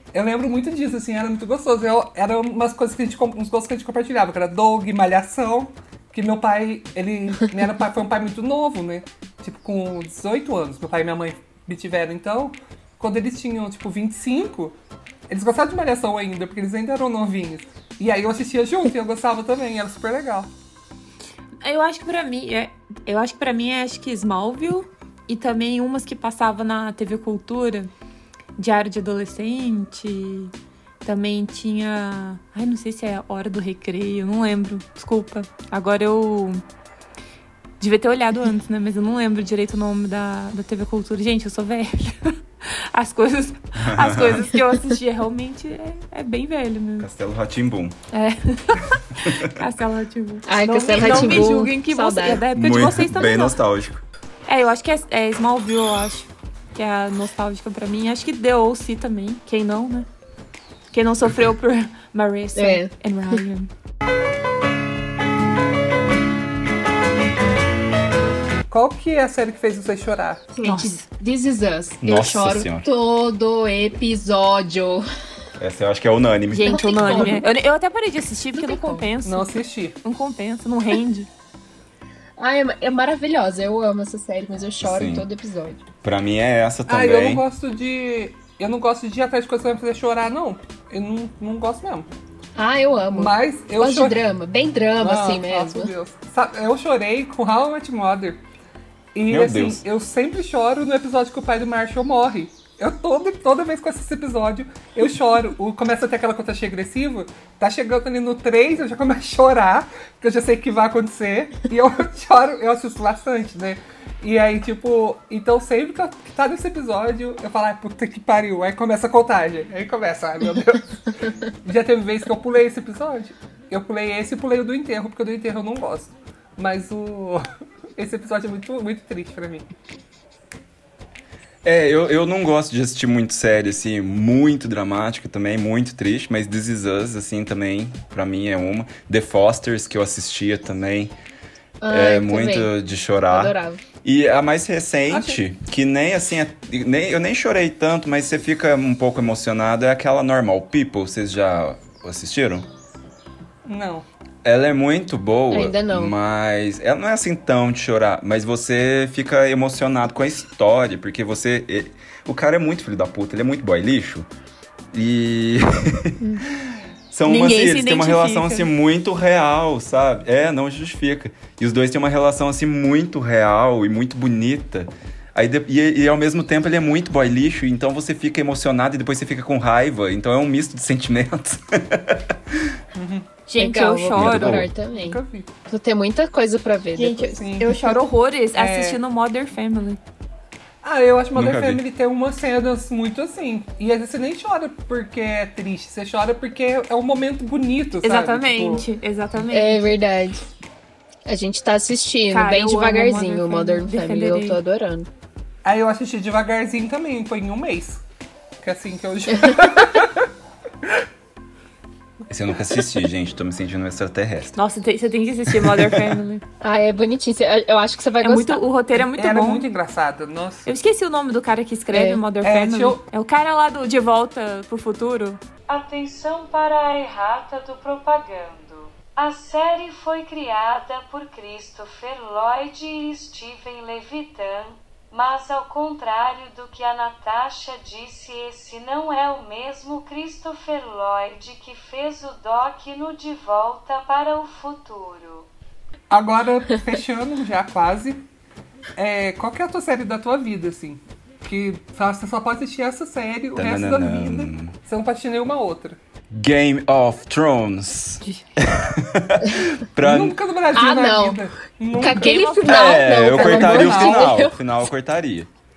Eu lembro muito disso, assim, era muito gostoso. Eu, era umas coisas que a gente, uns gostos que a gente compartilhava, que era Doug, Malhação, que meu pai, ele né, era, pai- foi um pai muito novo, né? Tipo, com 18 anos. Meu pai e minha mãe me tiveram, então, quando eles tinham, tipo, 25, eles gostavam de Malhação ainda, porque eles ainda eram novinhos. E aí eu assistia junto e eu gostava também, era super legal. Eu acho que pra mim, é, eu acho que para mim é acho que Smallville e também umas que passava na TV Cultura, Diário de Adolescente. Também tinha, ai, não sei se é Hora do Recreio, não lembro. Desculpa. Agora eu devia ter olhado antes, né? Mas eu não lembro direito o nome da, da TV Cultura. Gente, eu sou velha. As coisas, as coisas que eu assistia realmente é, é bem velho mesmo. Castelo Ratimbum. Castelo Rá-Tim-Bum. Ai, não Castelo me, não me julguem que você, é da época de Muito vocês também. bem não. nostálgico. É, eu acho que é, é Smallville, eu acho. Que é a nostálgica pra mim. Acho que The O.C. também. Quem não, né? Quem não sofreu por Marissa É. and Ryan. Qual que é a série que fez você chorar? Nossa. This Is Us. eu Nossa choro Senhora. todo episódio. Essa eu acho que é unânime. Gente, unânime. Eu, eu até parei de assistir porque Não não, compensa. Não Não. assisti. compensa, não rende. Ai, é, é maravilhosa. Eu amo essa série, mas eu choro Sim. em todo episódio. Pra mim é essa Ah, também. eu não gosto de. Eu não gosto de ir atrás de coisa que vai me fazer chorar, não. Eu não, não gosto mesmo. Ah, eu amo. Mas eu Gosto de chorei. drama, bem drama, Ah, assim nossa, mesmo. Deus. Sabe, Eu chorei com How I Met Mother. E Meu assim, Deus. eu sempre choro no episódio que o pai do Marshall morre. Eu todo, toda vez com esse episódio, eu choro. O, começa a ter aquela conta agressiva. Tá chegando ali no 3, eu já começo a chorar, porque eu já sei o que vai acontecer. E eu choro, eu assisto bastante, né? E aí, tipo, então sempre que eu- que tá nesse episódio, eu falo, ai, puta que pariu. Aí começa a contagem. Aí começa, ai meu Deus. Já teve vez que eu pulei esse episódio. Eu pulei esse e pulei o do enterro, porque o do enterro eu não gosto. Mas o. Esse episódio é muito, muito triste pra mim. É, eu, eu não gosto de assistir muito série, assim, muito dramática também, muito triste, mas This Is Us, assim, também, pra mim é uma. The Fosters, que eu assistia também, Ai, é também. muito de chorar. Adorava. E a mais recente, que nem assim, é- nem, eu nem chorei tanto, mas você fica um pouco emocionado, é aquela Normal People, vocês já assistiram? Não. Ela é muito boa, Ainda não. mas ela não é assim tão de chorar, mas você fica emocionado com a história, porque você. e- O cara é muito filho da puta, ele é muito boy lixo. E. São umas, Ninguém se eles têm uma relação assim muito real, sabe? É, não justifica. E os dois têm uma relação assim muito real e muito bonita. Aí e, e ao mesmo tempo ele é muito boy lixo, então você fica emocionado e depois você fica com raiva. Então é um misto de sentimentos. Gente, Legal, eu choro. procurar também. Nunca vi. Vou ter muita coisa pra ver Gente, depois. Eu choro horrores É. assistindo Modern Family. Ah, eu acho que Mother Nunca vi. Family tem umas cenas muito assim. E às vezes você nem chora porque é triste, você chora porque é um momento bonito, sabe? Exatamente, Tipo, exatamente. É verdade. A gente tá assistindo Cara, bem eu devagarzinho o Modern Modern Family, Family, eu tô adorando. aí eu assisti devagarzinho também, foi em um mês. Que é assim que eu Esse eu nunca assisti, gente. Tô me sentindo um extraterrestre. Nossa, tem- você tem que assistir Modern Family. Ah, é bonitinho. Eu acho que você vai É muito, gostar. o roteiro é muito Era bom. muito engraçado, nossa. Eu esqueci o nome do cara que escreve É. Modern É, Family. deixa eu- É o cara lá do De Volta pro Futuro. Atenção para a errata do propagando. A série foi criada por Christopher Lloyd e Steven Levitan, mas ao contrário do que a Natasha disse, esse não é o mesmo Christopher Lloyd que fez o Doc no De Volta para o Futuro. Agora, fechando já quase. É, qual que é a tua série da tua vida, assim? Que você só pode assistir essa série o resto da vida. Você não pode assistir nenhuma outra. Game of Thrones. pra... Nunca no Brasil Ah, na não. vida. Nunca. aquele of final, É, não, eu cortaria o final. O final eu cortaria.